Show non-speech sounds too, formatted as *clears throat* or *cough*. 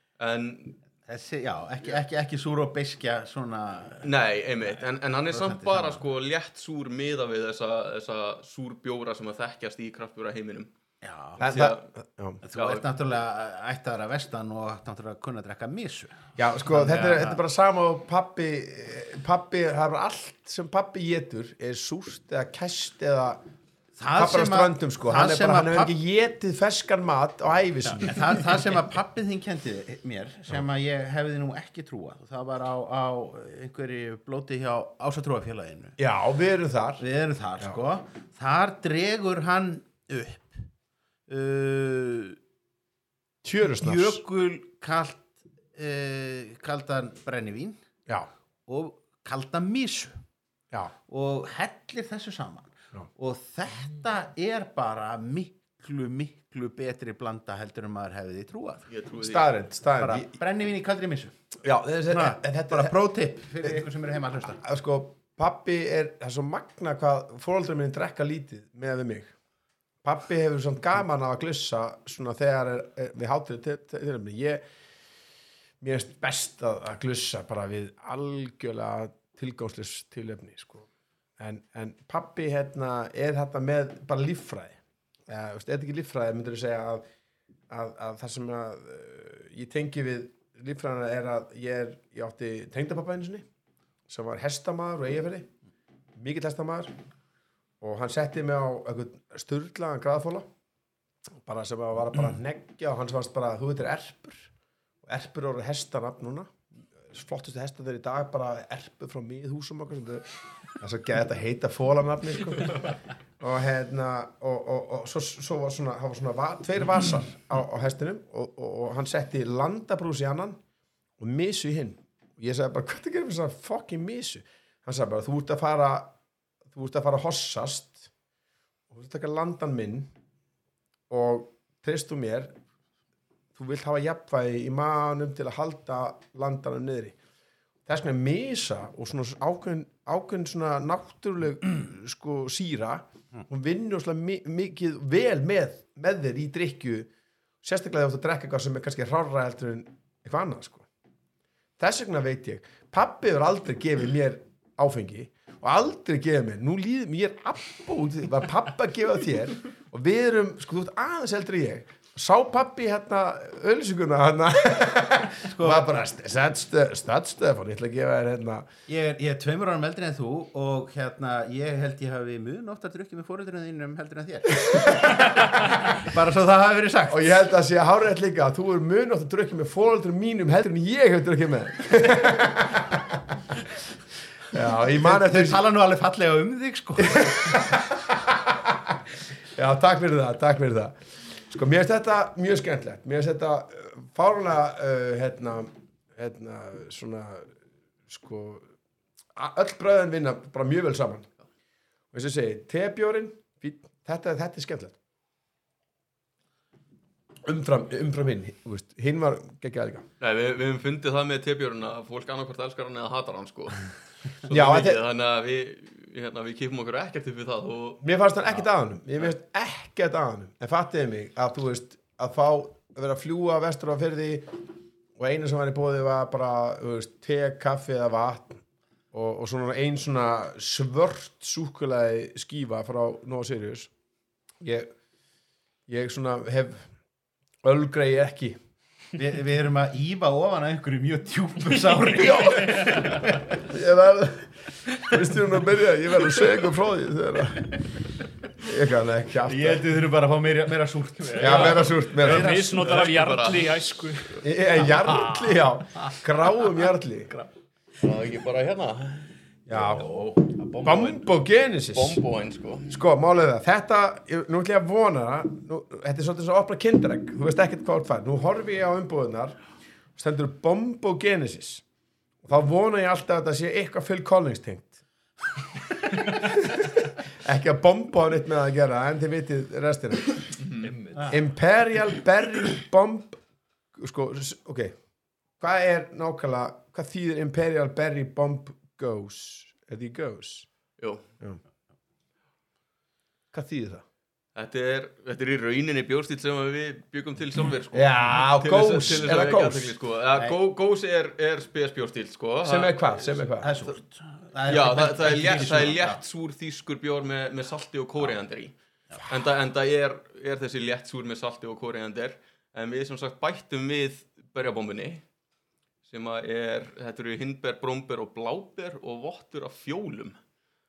En Þessi, já, ekki, ekki, ekki súr og beskja svona nei, einmitt, en, en hann er samt bara sama. sko létt súr miða við þessa, þessa súrbjóra sem að þekkjast í kraftbjóra heiminum Já, það, það, að- já. þú ert náttúrulega ættar að vestan og ætti náttúrulega að kunna að drekka misu Já, sko, þetta er, þetta er bara sama og pappi, pappi, það er bara allt sem pappi getur er súrt eða kæst eða Það pappar á sem að- ströndum, sko, það hann er sem bara, að hann hefur ekki getið ferskan mat á. En það, það sem að *laughs* pappið þín kendi mér sem að ég hefði nú ekki trúað það var á, á einhverju blóti hjá ásatrúafélaginu Já, við erum þar. við erum þar sko. Þar dregur hann upp uh, Tjörusnars. jökul kalt uh, kaldan brennivín Já, og kaldan misu já, og hellir þessu saman Já. og þetta er bara miklu miklu betri blanda heldur en maður hefði trúað staðrind, bara staðrind. brennivín í kaldri misu Já, þessi, Svona, en þetta bara prótip fyrir ykkur sem eru heima að hlusta sko, pappi er, það er svo magna hvað fóröldrar minn drekka lítið með við mig. Pappi hefur svona gaman af að glussa svona þegar er, er, við hátir til, til ég, mér er best að, að glussa bara við algjörlega tilgáðslis tilöfni, sko. En, en pappi hérna er þetta með bara líffræði. Er þetta ekki líffræði, myndir þú segja að, að, að það sem að uh, ég tengi við líffræðina er að ég, er, ég átti tengdapappa einu sinni sem var hestamaður og eigafæri mikill hestamaður og hann setti mig á einhvern sturlaðan graðfóla bara sem að var bara að neggja og hann varst bara, þú veitir erpur. Og erpur eru hestanafn núna. Flottustu hestar þeir í dag bara erpur frá miðhúsum okkur það er svo geða þetta heita fólanafni sko. og hérna og, og, og svo, svo var svona, var svona va, tveir vasar á, á hestinum og, og, hann setti landabrús í annan og misu í hinn. Og ég sagði bara, hvað það gerir með svona fucking misu? Hann sagði bara, þú ert að fara þú ert að fara að hossast þú ert að taka landan minn og treystu mér. Þú vilt hafa jafnvægi í manum til að halda landanum niðri. Þess vegna misa og svona ákveðin, ákveðin svona náttúruleg *clears throat* sko síra hún vinnur svona mi mikið vel með, með þér í drikju sérstaklega þegar þú drekka eitthvað sem er kannski hrárra heldur en eitthvað annað sko. Þess vegna veit ég pappi hefur aldrei gefið mér áfengi og aldrei gefið mér, nú líður mér abbóð, var pappa að gefa þér. Og við erum, sko þú ert aðeins eldri ég. Sá pappi hérna ölsuguna hérna. *laughs* Sko, var bara stadstöðfón, ég ætla að gefa þér hérna. Ég er, ég er tveimur árum eldri en þú og hérna ég held ég hafi mun ofta drukkið með fóruðurinn þínum heldur en þér. *laughs* Bara svo það hafi verið sagt. Og ég held að sé að hárið líka að þú er mun átt að drukja með fóröldur mínum heldur en ég hef drukkið með *laughs* Já, ég man þau eftir tala nú alveg fallega um þig sko. *laughs* Já, takk fyrir það, takk fyrir það. Sko, mér finnst þetta mjög skemmtilegt. Mér finnst þetta uh, fárlega uh, hérna, hérna svona sko öll bröðin vinna bara mjög vel saman. Og eins og ég segi, tebjórin fínn, þetta, þetta er skemmtilegt. Umfram, umfram hinn hinn var geggjað líka. Nei, við, við höfum fundið það með tebjörn að fólk annarkvort elskar hann eða hatar hann sko *laughs* Já, mikið, þannig að við, hérna, við kipum okkur ekkert upp við það og Mér fannst hann ekkert að hann Mér finnst ekkert að hann En fattiði mig að þú veist að fá að vera að fljúa vestur á fyrði og einu sem var í bóði var bara veist, te, kaffi eða vatn og, og svona ein svona svört súkulaði skífa frá Nova Sirius. Ég, ég svona hef ölgrei ekki Vi, við erum að ífa ofan að einhverju mjög tjúpur *laughs* sári. Ég verð Kristján að byrja, ég verð að segja ykkur frá því þegar að ég kann ekki aftur ég held við þurfum bara að fá meira, meira súrt. Já, meira súrt, meira Það er misnotar af jarli í æsku. Ég- Jarli, já, gráum jarli. Það er ekki bara hérna? Já, Bombogenesis Bomboin sko Sko, málið er það, þetta, ég- nú ætlum ég að vona það, nú, þetta er svolítið svo að opna kinderegg, þú veist ekkert hvað þú fær, nú horfi ég á umbúðunar, stendur Bombogenesis, og þá vona ég alltaf að þetta sé eitthvað Phil Collins tengt. *laughs* Ekki að bomba á neitt með það að gera, en þið vitið restina. Einmitt. Imperial Berry Bomb, sko, s- ok, hvað er nákvæmlega, hvað þýðir Imperial Berry Bomb Goes? Er því Goes? Jú Hvað þýðir það? Þetta er, þetta er í rauninni bjórstíl sem við byggum til sjálfur sko. Já, þess er að það athygli, sko. Goes er, er spes bjórstíl sko. Sem er hvað, sem er hvað? það er súrt Já, það, það, er létt, það er létt súr þýskur bjór með, með salti og kóriander í en það, er, er þessi létt súr með salti og kóriander en við sem sagt bættum við berjabombunni sem að er, þetta eru hindber, brómber og bláber og vottur af fjólum.